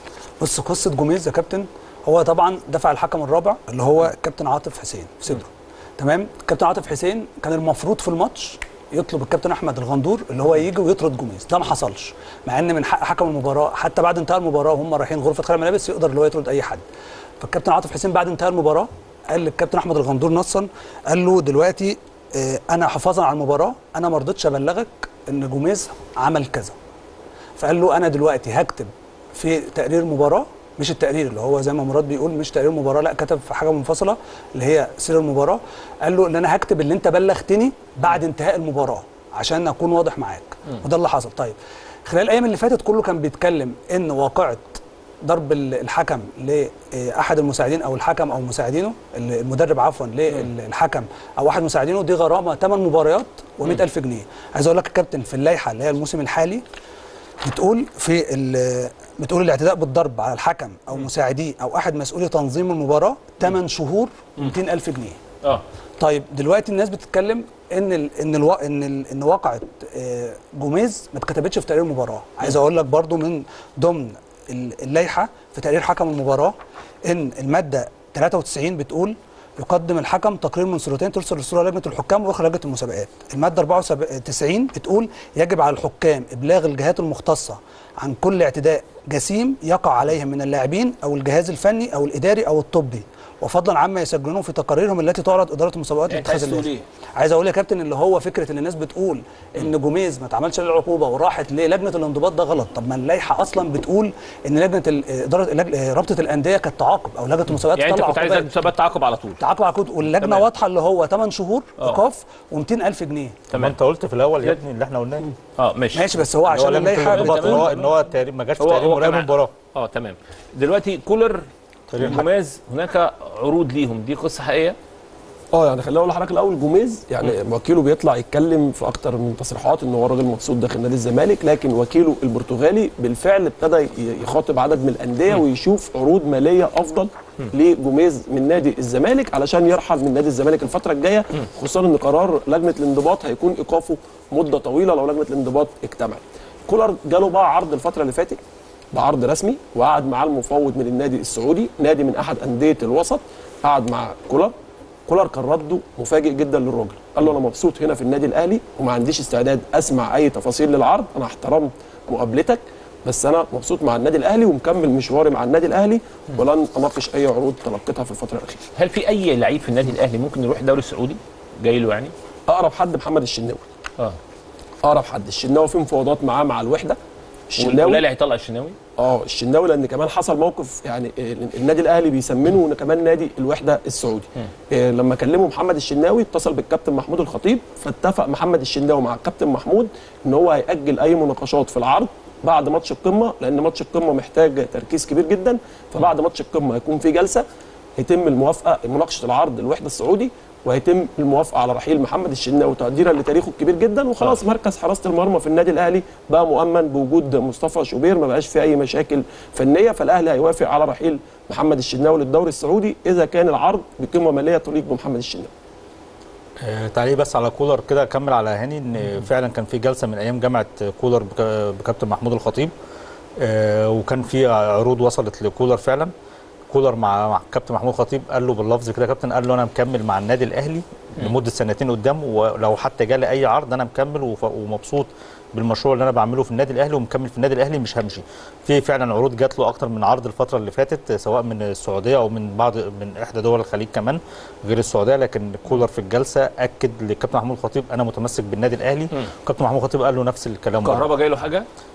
بص قصة جوميز يا كابتن هو طبعا دفع الحكم الرابع اللي هو الكابتن عاطف حسين في صدره. تمام؟ الكابتن عاطف حسين كان المفروض في الماتش يطلب الكابتن أحمد الغندور اللي هو يجي ويطرد جوميز. ده ما حصلش مع إن من حق حكم المباراة حتى بعد انتهاء المباراة وهم رايحين غرفة خلع الملابس يقدر اللي هو يطرد أي حد. فالكابتن عاطف حسين بعد انتهاء المباراة قال للكابتن أحمد الغندور نصا قال له دلوقتي آه، أنا حفاظا على المباراة أنا ما رضيتش أبلغك إن جوميز عمل كذا. فقال له أنا دلوقتي هكتب في تقرير المباراة مش التقرير اللي هو زي ما مراد بيقول مش تقرير المباراه لا كتب في حاجة منفصلة اللي هي سير المباراة. قال له إن أنا هكتب اللي أنت بلغتني بعد انتهاء المباراة عشان أكون واضح معاك. وده اللي حصل. طيب خلال الأيام اللي فاتت كله كان بيتكلم إن واقعة ضرب ال- الحكم لاحد المساعدين أو الحكم أو مساعدينه ال- المدرب عفوا للحكم أو أحد مساعدينه دي غرامة 8 مباريات و100000 جنيه. عايز أقول لك يا كابتن في اللائحة اللي هي الموسم الحالي بتقول في بتقول الاعتداء بالضرب على الحكم أو مساعديه أو أحد مسؤولي تنظيم المباراة 8 شهور و200 ألف جنيه. آه. طيب دلوقتي الناس بتتكلم إن ال إن ال إن ال إن واقعه آه، جوميز ما اتكتبتش في تقرير المباراة. عايز أقول لك برضو من ضمن ال- اللائحة في تقرير حكم المباراة إن المادة 93 بتقول يقدم الحكم تقرير من صورتين ترسل الصورة لجنة الحكام وأخرى لجنة المسابقات. المادة 94 بتقول يجب على الحكام إبلاغ الجهات المختصة عن كل اعتداء جسيم يقع عليهم من اللاعبين أو الجهاز الفني أو الإداري أو الطبي. وفضلا عما يسجلونه في تقاريرهم التي تعرض إدارة المسابقات يعني لاتخاذ عايز تقول اللازم عايز أقول يا كابتن اللي هو فكرة إن الناس بتقول إن جوميز ما اتعملش عليه العقوبه وراحت للجنه الانضباط ده غلط. طب ما اللائحة أصلا بتقول إن لجنة ال- إدارة رابطة الأندية كانت تعاقب أو لجنة المسابقات يعني أنت تطلع كنت عايز. المسابقات تعاقب على طول. تعاقب على كود واللجنة. واضحة اللي هو 8 شهور آه. إيقاف و200000 جنيه. ما أنت قلت في الأول يا ابني اللي إحنا قلناه. آه ماشي. ماشي بس هو عشان اللائحة ان هو إن هو التقرير ما جاش في كان- المباراه آه تمام. دلوقتي كولر. جوميز هناك عروض ليهم. دي قصة حقيقية؟ آه يعني خليني أقول لحضرتك الأول جوميز يعني وكيله بيطلع يتكلم في أكتر من تصريحات إن هو راجل مبسوط داخل نادي الزمالك لكن وكيله البرتغالي بالفعل ابتدى يخاطب عدد من الأندية ويشوف عروض مالية أفضل لجوميز من نادي الزمالك علشان يرحل من نادي الزمالك الفترة الجاية خصوصا إن قرار لجنة الانضباط هيكون إيقافه مدة طويلة لو لجنة الانضباط اكتمل كولر جاله بقى عرض الفترة اللي فاتت بعرض رسمي وقعد معاه المفوض من النادي السعودي نادي من أحد أندية الوسط قعد مع كولر. كولر كان رده مفاجئ جدا للراجل. قال له أنا مبسوط هنا في النادي الأهلي وما عنديش استعداد أسمع أي تفاصيل للعرض. أنا احترمت مقابلتك بس أنا مبسوط مع النادي الأهلي ومكمل مشواري مع النادي الأهلي ولن أناقش أي عروض تلقيتها في الفترة الأخيرة. هل في أي لعيب في النادي الأهلي ممكن يروح الدوري السعودي؟ جاي له يعني؟ أقرب حد محمد الشناوي. آه. أقرب حد. الشناوي في مفاوضات معاه مع الوحدة. الشناوي والاهلي هيطلع الشناوي؟ آه الشناوي لأن كمان حصل موقف يعني آه، النادي الأهلي بيسمنه إن كمان نادي الوحدة السعودي. آه، لما كلمه محمد الشناوي اتصل بالكابتن محمود الخطيب فاتفق محمد الشناوي مع الكابتن محمود إن هو هيأجل أي مناقشات في العرض بعد ماتش القمة لأن ماتش القمة محتاج تركيز كبير جدا. فبعد ماتش القمة هيكون في جلسة هيتم الموافقة مناقشة العرض الوحدة السعودي. وهيتم الموافقة على رحيل محمد الشناوي تقديرا لتاريخه الكبير جدا وخلاص مركز حراسة المرمى في النادي الأهلي بقى مؤمن بوجود مصطفى شوبير ما بقاش فيه أي مشاكل فنية فالأهلي هيوافق على رحيل محمد الشناوي للدوري السعودي إذا كان العرض بقيمة مالية تليق بمحمد الشناوي. آه، تعليق بس على كولر كده أكمل على هاني إن فعلا كان في جلسة من أيام جامعة كولر بك- بكابتن محمود الخطيب آه، وكان في عروض وصلت لكولر فعلا. كولر مع مع الكابتن محمود الخطيب قال له باللفظ كده كابتن قال له أنا مكمل مع النادي الأهلي لمدة سنتين قدام ولو حتى جالي أي عرض أنا مكمل ومبسوط بالمشروع اللي أنا بعمله في النادي الأهلي ومكمل في النادي الأهلي مش همشي. في فعلا عروض جات له أكتر من عرض الفترة اللي فاتت سواء من السعودية أو من بعض من إحدى دول الخليج كمان غير السعودية لكن كولر في الجلسة أكد لكابتن محمود الخطيب أنا متمسك بالنادي الأهلي. كابتن محمود الخطيب قال له نفس الكلام. كهربا جاي له حاجة؟